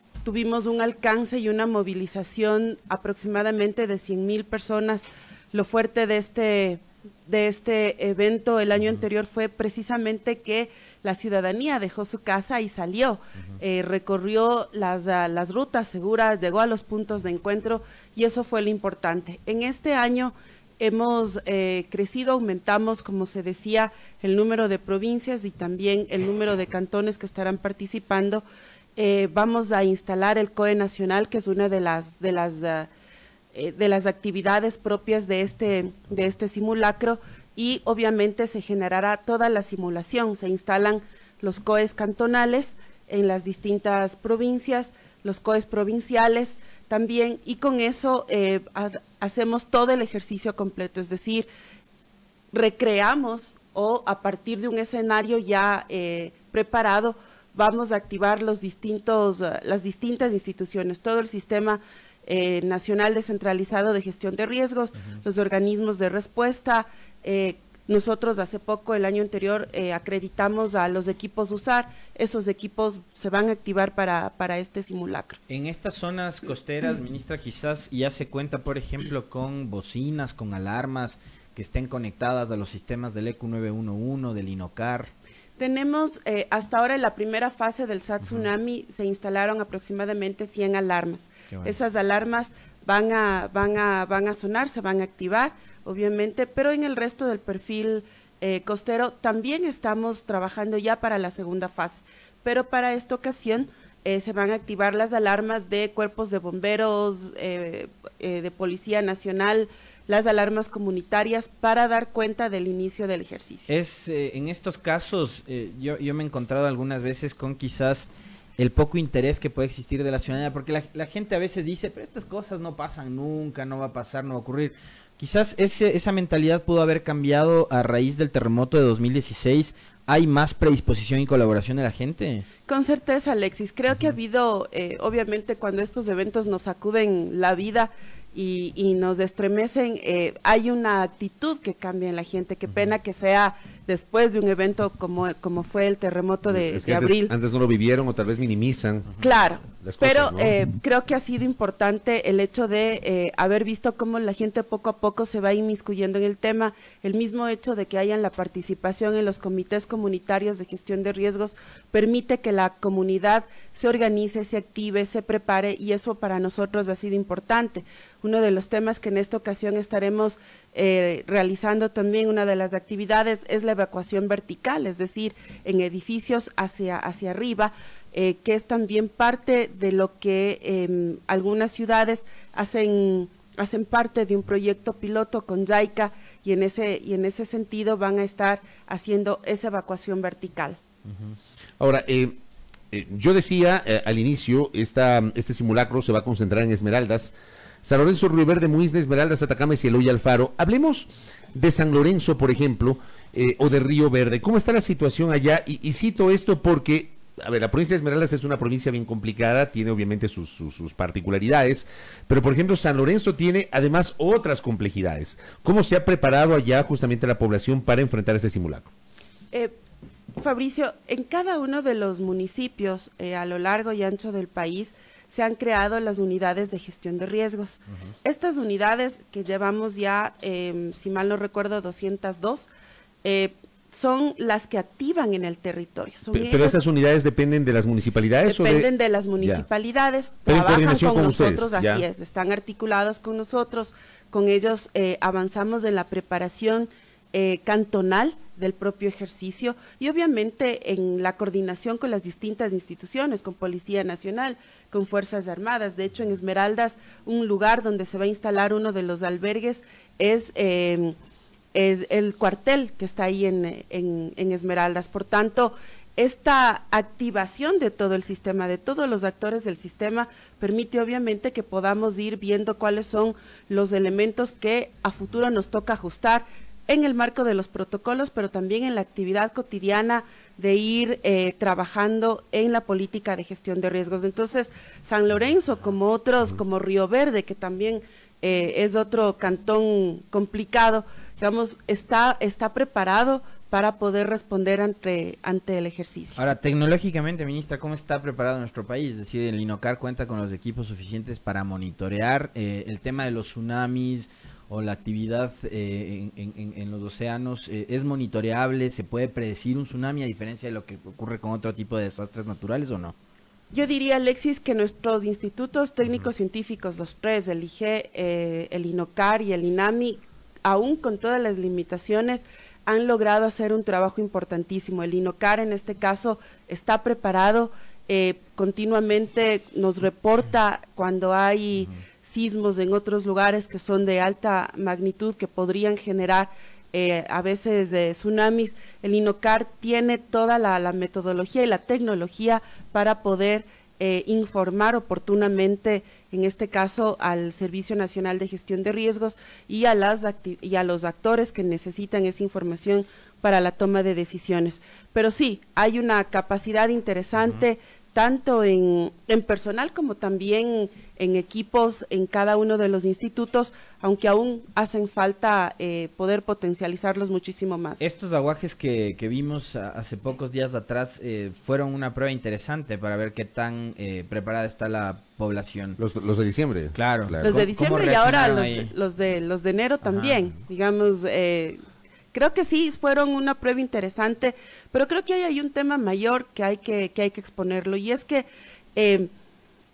Tuvimos un alcance y una movilización aproximadamente de 100 mil personas. Lo fuerte de este, de este evento el año anterior fue precisamente que la ciudadanía dejó su casa y salió, eh, recorrió las, ah, las rutas seguras, llegó a los puntos de encuentro y eso fue lo importante. En este año hemos eh, crecido, aumentamos, como se decía, el número de provincias y también el número de cantones que estarán participando. Eh, vamos a instalar el COE Nacional, que es una de las, de las, ah, de las actividades propias de este, de este simulacro y obviamente se generará toda la simulación. Se instalan los COEs cantonales en las distintas provincias, los COEs provinciales también, y con eso eh, hacemos todo el ejercicio completo, es decir, recreamos o a partir de un escenario ya eh, preparado, vamos a activar los distintos, las distintas instituciones, todo el sistema eh, nacional descentralizado de gestión de riesgos, los organismos de respuesta, eh, nosotros hace poco, el año anterior, eh, acreditamos a los equipos usar. Esos equipos se van a activar para, para este simulacro. En estas zonas costeras, ministra, quizás ya se cuenta, por ejemplo, con bocinas, con alarmas que estén conectadas a los sistemas del ECU 911, del INOCAR. Tenemos, eh, hasta ahora en la primera fase del SAT Tsunami, se instalaron aproximadamente 100 alarmas. Esas alarmas van a, van, a, van a sonar, se van a activar obviamente, pero en el resto del perfil eh, costero también estamos trabajando ya para la segunda fase. Pero para esta ocasión eh, se van a activar las alarmas de cuerpos de bomberos, eh, de Policía Nacional, las alarmas comunitarias para dar cuenta del inicio del ejercicio. Es en estos casos, yo, yo me he encontrado algunas veces con quizás el poco interés que puede existir de la ciudadanía, porque la, la, gente a veces dice, pero estas cosas no pasan nunca, no va a pasar, no va a ocurrir. Quizás ese, esa mentalidad pudo haber cambiado a raíz del terremoto de 2016. ¿Hay más predisposición y colaboración de la gente? Con certeza, Alexis. Creo que ha habido, eh, obviamente, cuando estos eventos nos sacuden la vida, y, nos estremecen, eh, hay una actitud que cambia en la gente. Qué pena que sea después de un evento como, como fue el terremoto de, abril. Antes no lo vivieron o tal vez minimizan. Claro, pero eh, creo que ha sido importante el hecho de eh, haber visto cómo la gente poco a poco se va inmiscuyendo en el tema, el mismo hecho de que hayan la participación en los comités comunitarios de gestión de riesgos permite que la comunidad se organice, se active, se prepare y eso para nosotros ha sido importante. Uno de los temas que en esta ocasión estaremos eh, realizando también, una de las actividades es la evacuación vertical, es decir, en edificios hacia, hacia arriba, eh, que es también parte de lo que em, algunas ciudades hacen hacen parte de un proyecto piloto con JICA y en ese y en ese sentido van a estar haciendo esa evacuación vertical. Ahora, eh, yo decía al inicio, esta, este simulacro se va a concentrar en Esmeraldas, San Lorenzo, Río Verde, Muisne, Esmeraldas, Atacama, Cielo y Alfaro. Hablemos de San Lorenzo, por ejemplo, eh, o de Río Verde. ¿Cómo está la situación allá? Y, cito esto porque, a ver, la provincia de Esmeraldas es una provincia bien complicada, tiene obviamente sus, sus, particularidades, pero por ejemplo San Lorenzo tiene además otras complejidades. ¿Cómo se ha preparado allá justamente la población para enfrentar este simulacro? Eh, Fabricio, en cada uno de los municipios eh, a lo largo y ancho del país, se han creado las unidades de gestión de riesgos. Estas unidades que llevamos ya, em, si mal no recuerdo, 202, eh, son las que activan en el territorio. pero, esas unidades dependen de las municipalidades dependen de... las municipalidades, trabajan con, nosotros, así es, están articulados con nosotros, con ellos eh, avanzamos en la preparación eh, cantonal del propio ejercicio y obviamente en la coordinación con las distintas instituciones, con Policía Nacional, con Fuerzas Armadas. De hecho, en Esmeraldas, un lugar donde se va a instalar uno de los albergues es, em, el cuartel que está ahí en, en Esmeraldas. Por tanto, esta activación de todo el sistema, de todos los actores del sistema, permite obviamente que podamos ir viendo cuáles son los elementos que a futuro nos toca ajustar en el marco de los protocolos, pero también en la actividad cotidiana de ir eh, trabajando en la política de gestión de riesgos. Entonces, San Lorenzo, como otros, como Río Verde, que también eh, es otro cantón complicado, digamos, está, está preparado para poder responder ante, ante el ejercicio. Ahora, tecnológicamente, ministra, ¿cómo está preparado nuestro país? Es decir, el INOCAR cuenta con los equipos suficientes para monitorear eh, el tema de los tsunamis o la actividad eh, en, los océanos. Eh, ¿Es monitoreable? ¿Se puede predecir un tsunami a diferencia de lo que ocurre con otro tipo de desastres naturales o no? Yo diría, Alexis, que nuestros institutos técnicos científicos, los tres, el IGE, el INOCAR y el INAMI, aún con todas las limitaciones, han logrado hacer un trabajo importantísimo. El INOCAR en este caso está preparado, eh, continuamente nos reporta cuando hay sismos en otros lugares que son de alta magnitud que podrían generar eh, a veces de tsunamis. El INOCAR tiene toda la metodología y la tecnología para poder eh, informar oportunamente, en este caso, al Servicio Nacional de Gestión de Riesgos y a, las y a los actores que necesitan esa información para la toma de decisiones. Pero sí, hay una capacidad interesante tanto en, en, personal como también en equipos en cada uno de los institutos, aunque aún hacen falta eh, poder potencializarlos muchísimo más. Estos aguajes que, que vimos hace pocos días atrás eh, fueron una prueba interesante para ver qué tan eh, preparada está la población. Los, los de diciembre. Claro. Los de diciembre y ahora los, los, de, los de enero también. Digamos, creo que sí fueron una prueba interesante, pero creo que hay, un tema mayor que hay que, que hay que exponerlo y es que eh,